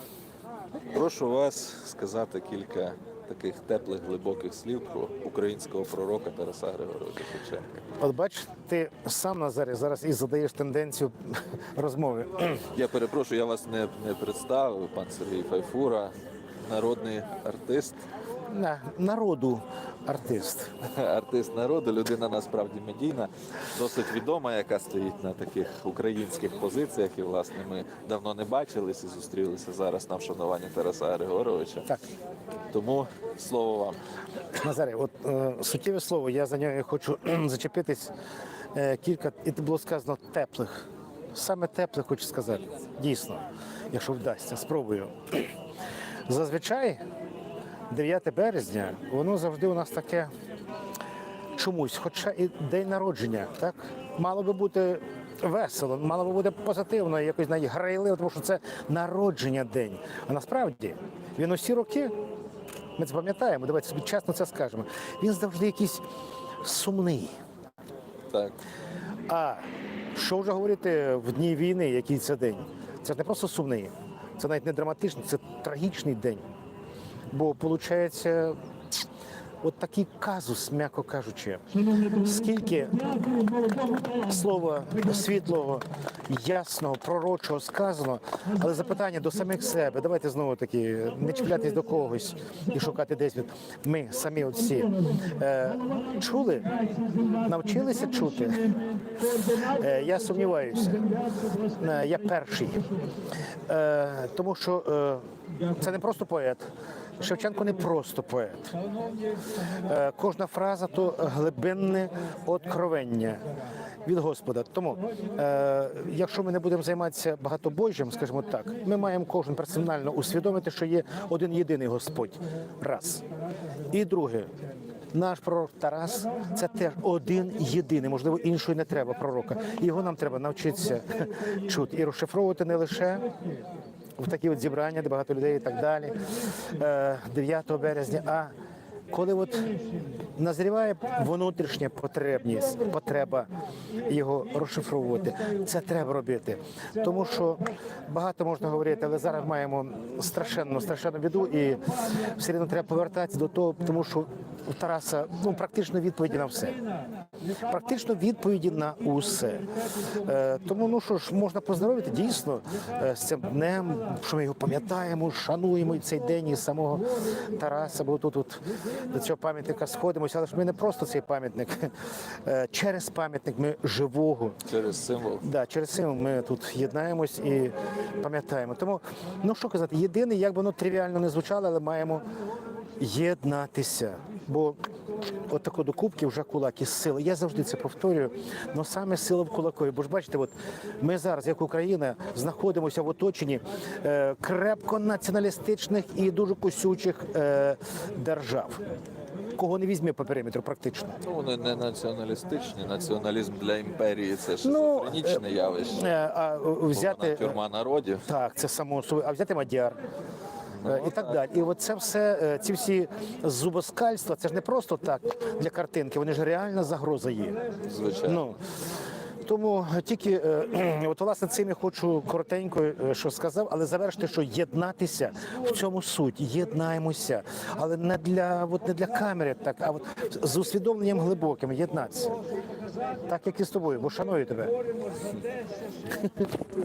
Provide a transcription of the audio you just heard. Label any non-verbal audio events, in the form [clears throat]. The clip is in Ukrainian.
Прошу вас сказати кілька таких теплих, глибоких слів про українського пророка Тараса Григоровича Шевченка. От бач, ти сам Назарі зараз і задаєш тенденцію розмови. Я перепрошую, я вас не, не представив. Пан Сергій Файфура, народний артист, народу артист. [laughs] артист народу, людина насправді медійна, досить відома, яка стоїть на таких українських позиціях. І власне ми давно не бачились і зустрілися зараз на вшануванні Тараса Григоровича. Так, Тому слово вам. Назарі, от е, суттєве слово, я за нього хочу [clears throat] зачепитись. Е, кілька, і це було сказано теплих. Саме теплих хочу сказати. Дійсно, якщо вдасться, спробую. [clears throat] Зазвичай 9 березня, воно завжди у нас таке чомусь, хоча і день народження, так? Мало би бути весело, мало би бути позитивно, якось навіть грайливо, тому що це народження день. А насправді він усі роки, ми це пам'ятаємо, давайте собі чесно це скажемо. Він завжди якийсь сумний. Так. А що вже говорити в дні війни, який це день? Це ж не просто сумний, це навіть не драматичний, це трагічний день. Бо виходить, от такий казус, м'яко кажучи, скільки слова світлого, ясного, пророчого сказано, але запитання до самих себе. Давайте знову таки не чіплятись до когось і шукати десь від. Ми самі от всі е, чули, навчилися чути. Е, я сумніваюся. Е, я перший. Е, тому що е, це не просто поет. Шевченко не просто поет. Е, Кожна фраза то глибинне откровення від Господа. Тому, е, якщо ми не будемо займатися багатобожжям, скажімо так, ми маємо кожен персонально усвідомити, що є один єдиний Господь. Раз. І друге. Наш пророк Тарас це теж один єдиний, можливо, іншої не треба пророка. Його нам треба навчитися [laughs] чути і розшифровувати не лише в такі от зібрання, де багато людей і так далі, е, 9 березня. А коли от назріває внутрішня потребність, потреба його розшифровувати, це треба робити. Тому що багато можна говорити, але зараз маємо страшенну, страшенну біду, і все одно треба повертатися до того, тому що у Тараса ну практично відповіді на все. Практично відповіді на усе. Е, тому ну що ж, можна поздоровити дійсно е, з цим днем, що ми його пам'ятаємо, шануємо і цей день і самого Тараса, бо тут от, до цього пам'ятника сходимося, але ж ми не просто цей пам'ятник. Е, через пам'ятник ми живого. Через символ. Да, через це ми тут єднаємось і пам'ятаємо. Тому, ну що казати, єдиний, як би воно тривіально не звучало, але маємо єднатися. Бо от тако до кубки вже кулак із сили. Я завжди це повторюю. але саме сила в кулакові. Бо ж бачите, от ми зараз, як Україна, знаходимося в оточенні е, крепко націоналістичних і дуже косючих е, держав. Кого не візьме по периметру, практично. Ну, вони не націоналістичні. Націоналізм для імперії це Ну, шизофренічне явище. Е, а взяти тюрма народів. Так, це само собою. А взяти мадяр. Е, І так далі. І от це все, е, ці всі зубоскальства, це ж не просто так для картинки, вони ж реальна загроза є. Звичайно. Ну, тому тільки е, от власне цим я хочу коротенько, що сказав, але завершити, що єднатися в цьому суть, єднаємося, але не для от не для камери, так а от з усвідомленням глибоким єднатися. Так як і з тобою, бо шаную тебе.